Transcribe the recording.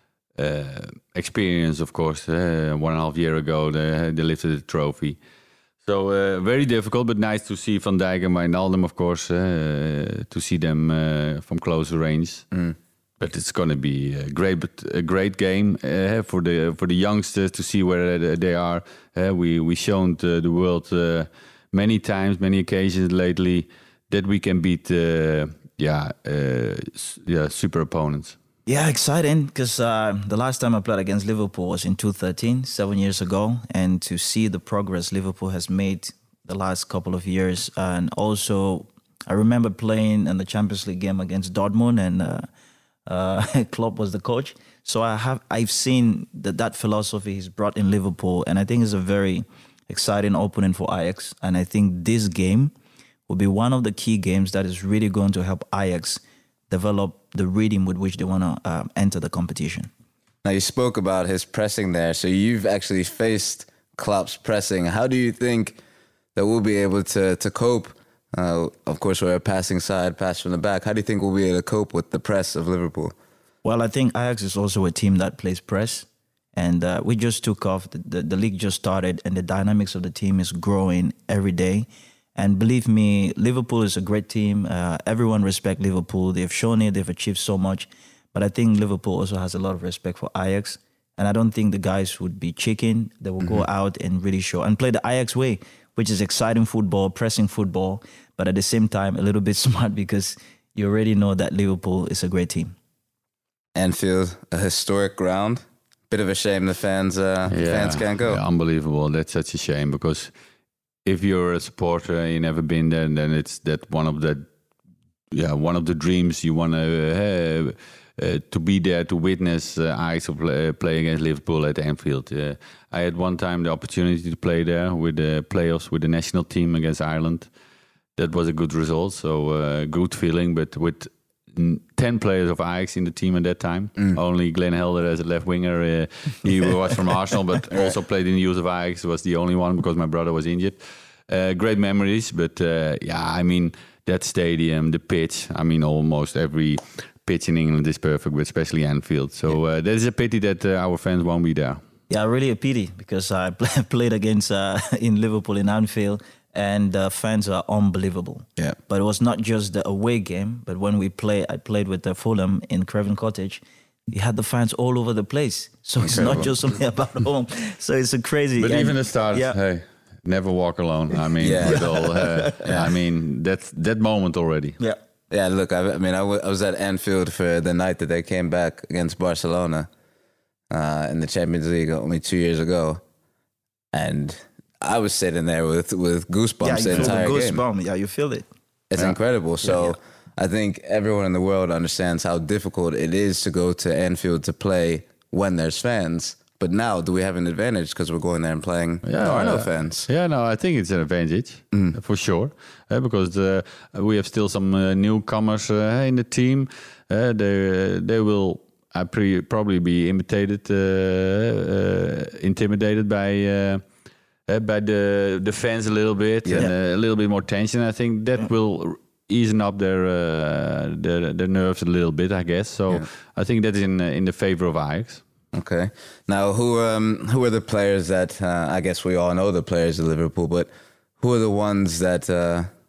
Uh, experience, of course. Uh, one and a half year ago, they, they lifted the trophy. So uh, very difficult, but nice to see Van Dijk and Wijnaldum, of course, uh, to see them uh, from closer range. But it's going to be a great, but a great game uh, for the for the youngsters to see where they- are. Uh, we we shown the, world uh, many times, many occasions lately that we can beat, uh, yeah, uh, yeah, super opponents. Yeah, exciting because uh, the last time I played against Liverpool was in 2013, seven years ago, and to see the progress Liverpool has made the last couple of years, and also I remember playing in the Champions League game against Dortmund, and uh, uh, Klopp was the coach. So I have I've seen that that philosophy he's brought in Liverpool, and I think it's a very exciting opening for Ajax. And I think this game will be one of the key games that is really going to help Ajax develop the rhythm with which they want to um, enter the competition. Now, you spoke about his pressing there. So you've actually faced Klopp's pressing. How do you think that we'll be able to, to cope? Uh, of course, we're a passing side, pass from the back. How do you think we'll be able to cope with the press of Liverpool? Well, I think Ajax is also a team that plays press, and uh, we just took off. The, the, the league just started, and the dynamics of the team is growing every day. And believe me, Liverpool is a great team. Uh, everyone respect Liverpool. They've shown it. They've achieved so much. But I think Liverpool also has a lot of respect for Ajax. And I don't think the guys would be chicken. They will go out and really show and play the Ajax way, which is exciting football, pressing football, but at the same time a little bit smart because you already know that Liverpool is a great team. Anfield, a historic ground. Bit of a shame the fans uh, fans can't go. Yeah, unbelievable. That's such a shame because if you're a supporter and you've never been there, then it's that one of the yeah one of the dreams you want to uh, uh, to be there to witness uh, Ajax play, play against Liverpool at Anfield. Uh, I had one time the opportunity to play there with the playoffs with the national team against Ireland. That was a good result, so uh, good feeling. But with n- ten players of Ajax in the team at that time, only Glenn Helder as a left winger. Uh, he was from Arsenal, but also played in the youth of Ajax. Was the only one because my brother was injured. Uh, great memories, but uh, yeah, I mean that stadium, the pitch. I mean, almost every pitch in England is perfect, but especially Anfield. So uh, that is a pity that uh, our fans won't be there. Yeah, really a pity because I play, played against uh, in Liverpool in Anfield, and the fans are unbelievable. Yeah. But it was not just the away game, but when we play, I played with the Fulham in Craven Cottage. You had the fans all over the place, so it's not just something about home. So it's a crazy. But and- even the start, yeah, hey, never walk alone. I mean, Yeah. with all, uh, I mean that's that moment already. yeah. Yeah, look, I, I mean, I, w- I was at Anfield for the night that they came back against Barcelona uh, in the Champions League only two years ago, and I was sitting there with with goosebumps Yeah, the you feel the entire game. goosebump. Yeah, you feel it. It's incredible. So I think everyone in the world understands how difficult it is to go to Anfield to play when there's fans. But now, do we have an advantage because we're going there and playing? Yeah, there are no uh, fans. Yeah, no, I think it's an advantage for sure uh, because uh, we have still some uh, newcomers uh, in the team. Uh, they they will uh, pre- probably be imitated, uh, uh, intimidated by. Uh, uh, by the the fans a little bit Yeah. and uh, a little bit more tension. I think that will ease up their uh, their their nerves a little bit. I guess so. Yeah. I think that is in uh, in the favor of Ajax. Okay. Now, who um, who are the players that uh, I guess we all know the players of Liverpool, but who are the ones that uh,